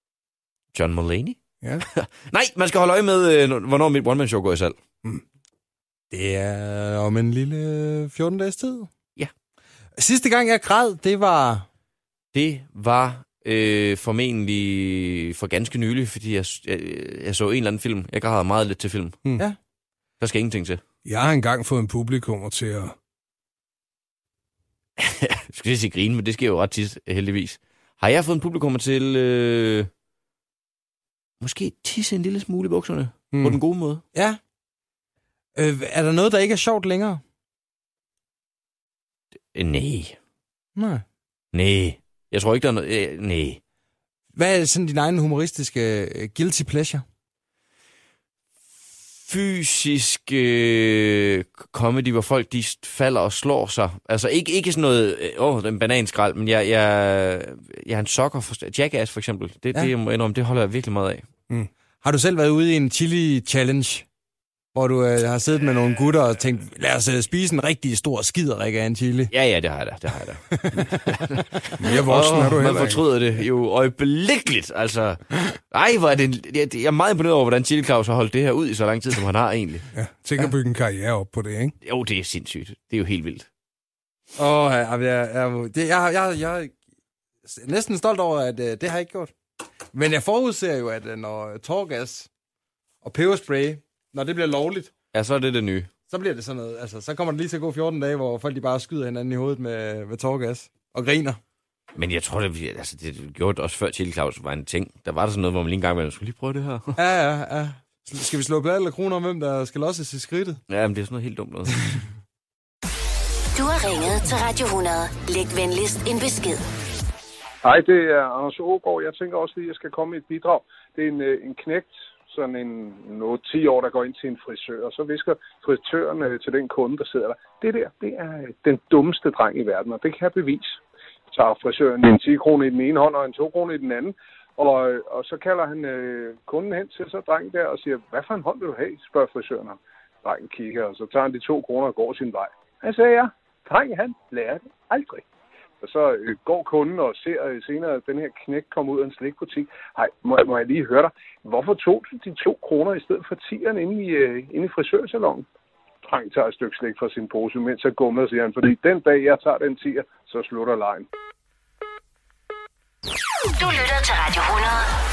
John Mulaney. Ja. Nej, man skal holde øje med, øh, hvornår mit one-man-show går i salg. Det er om en lille 14 dages tid. Ja. Sidste gang jeg græd, det var... Det var øh, formentlig for ganske nylig, fordi jeg, jeg, jeg så en eller anden film. Jeg græder meget lidt til film. Hmm. Ja. Der skal ingenting til. Jeg har engang fået en publikummer til at... Jeg skal lige sige grine, men det sker jo ret tit, heldigvis. Har jeg fået en publikum til... Øh, måske tisse en lille smule i bukserne? Mm. På den gode måde. Ja. Øh, er der noget, der ikke er sjovt længere? Øh, nej. Nej. Nej. Jeg tror ikke, der er noget... Øh, nej. Hvad er sådan din egen humoristiske øh, guilty pleasure? fysisk øh, comedy, hvor folk de falder og slår sig. Altså ikke, ikke sådan noget, øh, åh, den bananskrald, men jeg, jeg, jeg er en sokker for Jackass for eksempel. Det, Ja. ja. det, jeg må indrømme, det holder jeg virkelig meget af. Har du selv været ude i en chili-challenge, hvor du øh, har siddet med nogle gutter og tænkt, lad os øh, spise en rigtig stor skiderik af en chili? Ja, ja, det har jeg da, det har jeg da. Mere voksen oh, er du man heller ikke. fortryder det jo øjeblikkeligt, altså. Ej, hvor er det... Jeg, jeg er meget imponeret over, hvordan Chili Claus har holdt det her ud i så lang tid, som han har egentlig. Ja, tænk at bygge en karriere op på det, ikke? Jo, det er sindssygt. Det er jo helt vildt. Åh, oh, jeg, jeg, jeg, det- jeg, jeg, jeg er næsten stolt over, at øh, det har jeg ikke gjort. Men jeg forudser jo, at øh, når torgas og peberspray, når det bliver lovligt, Ja, så er det det nye. så bliver det sådan noget. Altså, så kommer det lige til at gå 14 dage, hvor folk de bare skyder hinanden i hovedet med, med torgas og griner. Men jeg tror, det, vi- altså, det gjorde det også før Chili Claus var en ting. Der var der sådan noget, hvor man lige engang ville, skulle lige prøve det her. Ja, ja, ja. Sl- Skal vi slå blad eller kroner om, hvem der skal losses i skridtet? ja, men det er sådan noget helt dumt noget. Du har ringet til Radio 100. Læg venligst en besked. Hej, det er Anders Ågaard. Jeg tænker også lige, at jeg skal komme med et bidrag. Det er en, øh, en knægt, sådan en en 8-10 år, der går ind til en frisør, og så visker frisøren øh, til den kunde, der sidder der. Det der, det er øh, den dummeste dreng i verden, og det kan jeg bevise. Tager frisøren en 10 kroner i den ene hånd og en 2 kroner i den anden, og, øh, og så kalder han øh, kunden hen til så drengen der og siger, hvad for en hånd vil du have, spørger frisøren ham. Drengen kigger, og så tager han de 2 kroner og går sin vej. Han sagde, ja, drengen han lærer det aldrig. Og så øh, går kunden og ser øh, senere, at den her knæk kommer ud af en slikbutik. Hej, må, jeg- må jeg lige høre dig. Hvorfor tog du de to kroner i stedet for tieren inde i, øh, inde i frisørsalongen? Dreng tager et stykke slik fra sin pose, mens jeg går med, siger han. Fordi den dag, jeg tager den tier, så slutter lejen. Du lytter til Radio 100.